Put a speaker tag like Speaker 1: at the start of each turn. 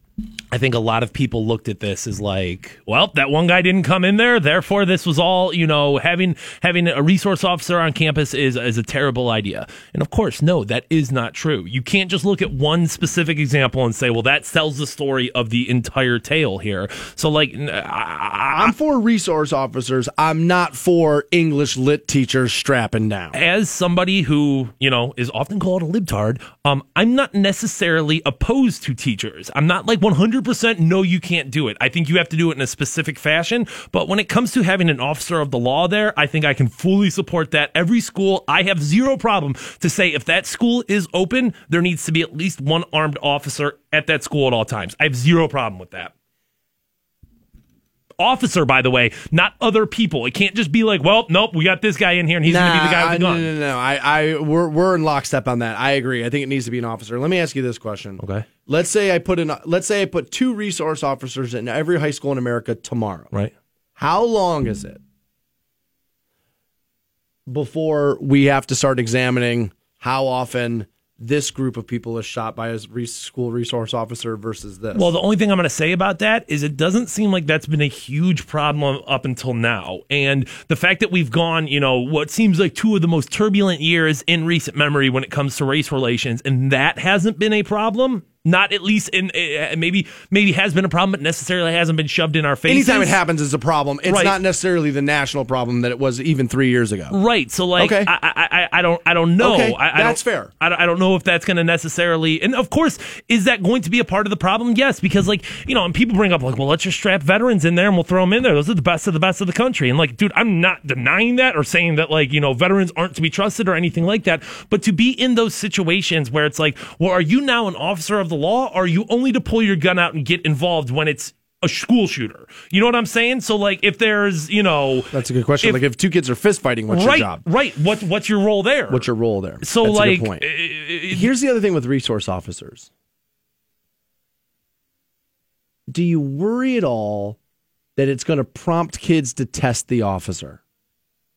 Speaker 1: I think a lot of people looked at this as like, well, that one guy didn't come in there, therefore this was all, you know, having having a resource officer on campus is is a terrible idea. And of course, no, that is not true. You can't just look at one specific example and say, well, that tells the story of the entire tale here. So like I,
Speaker 2: I'm for resource officers. I'm not for English lit teachers strapping down.
Speaker 1: as somebody who you know is often called a libtard, um, I'm not necessarily opposed to teachers. I'm not like 100% no, you can't do it. I think you have to do it in a specific fashion. But when it comes to having an officer of the law there, I think I can fully support that. Every school, I have zero problem to say if that school is open, there needs to be at least one armed officer at that school at all times. I have zero problem with that officer, by the way, not other people. It can't just be like, well, nope, we got this guy in here and he's going to be the guy with the gun.
Speaker 2: No, no, no. I, I, we're, we're in lockstep on that. I agree. I think it needs to be an officer. Let me ask you this question.
Speaker 1: Okay.
Speaker 2: Let's say I put in. Let's say I put two resource officers in every high school in America tomorrow.
Speaker 1: Right.
Speaker 2: How long is it before we have to start examining how often this group of people is shot by a school resource officer versus this?
Speaker 1: Well, the only thing I'm going to say about that is it doesn't seem like that's been a huge problem up until now. And the fact that we've gone, you know, what seems like two of the most turbulent years in recent memory when it comes to race relations, and that hasn't been a problem. Not at least in uh, maybe maybe has been a problem, but necessarily hasn't been shoved in our faces.
Speaker 2: Anytime it happens, it's a problem. It's
Speaker 1: Right.
Speaker 2: not necessarily the national problem that it was even three years ago.
Speaker 1: Right. So like,
Speaker 2: Okay.
Speaker 1: I, I, I, I don't, I don't know.
Speaker 2: Okay,
Speaker 1: I, I
Speaker 2: that's fair.
Speaker 1: I, don't- I don't know if that's going to necessarily, and of course, is that going to be a part of the problem? Yes, because like, you know, and people bring up like, well, let's just strap veterans in there and we'll throw them in there. Those are the best of the best of the country. And like, dude, I'm not denying that or saying that like, you know, veterans aren't to be trusted or anything like that. But to be in those situations where it's like, well, are you now an officer of the law? Or are you only to pull your gun out and get involved when it's a school shooter? You know what I'm saying? So like, if there's, you know,
Speaker 2: That's a good question.
Speaker 1: If-
Speaker 2: like if two kids are fist fighting, what's
Speaker 1: right,
Speaker 2: your job?
Speaker 1: Right. What what's your role there?
Speaker 2: What's your role there?
Speaker 1: so
Speaker 2: That's
Speaker 1: like
Speaker 2: point.
Speaker 1: uh, uh,
Speaker 2: Here's the other thing with resource officers. Do you worry at all that it's going to prompt kids to test the officer?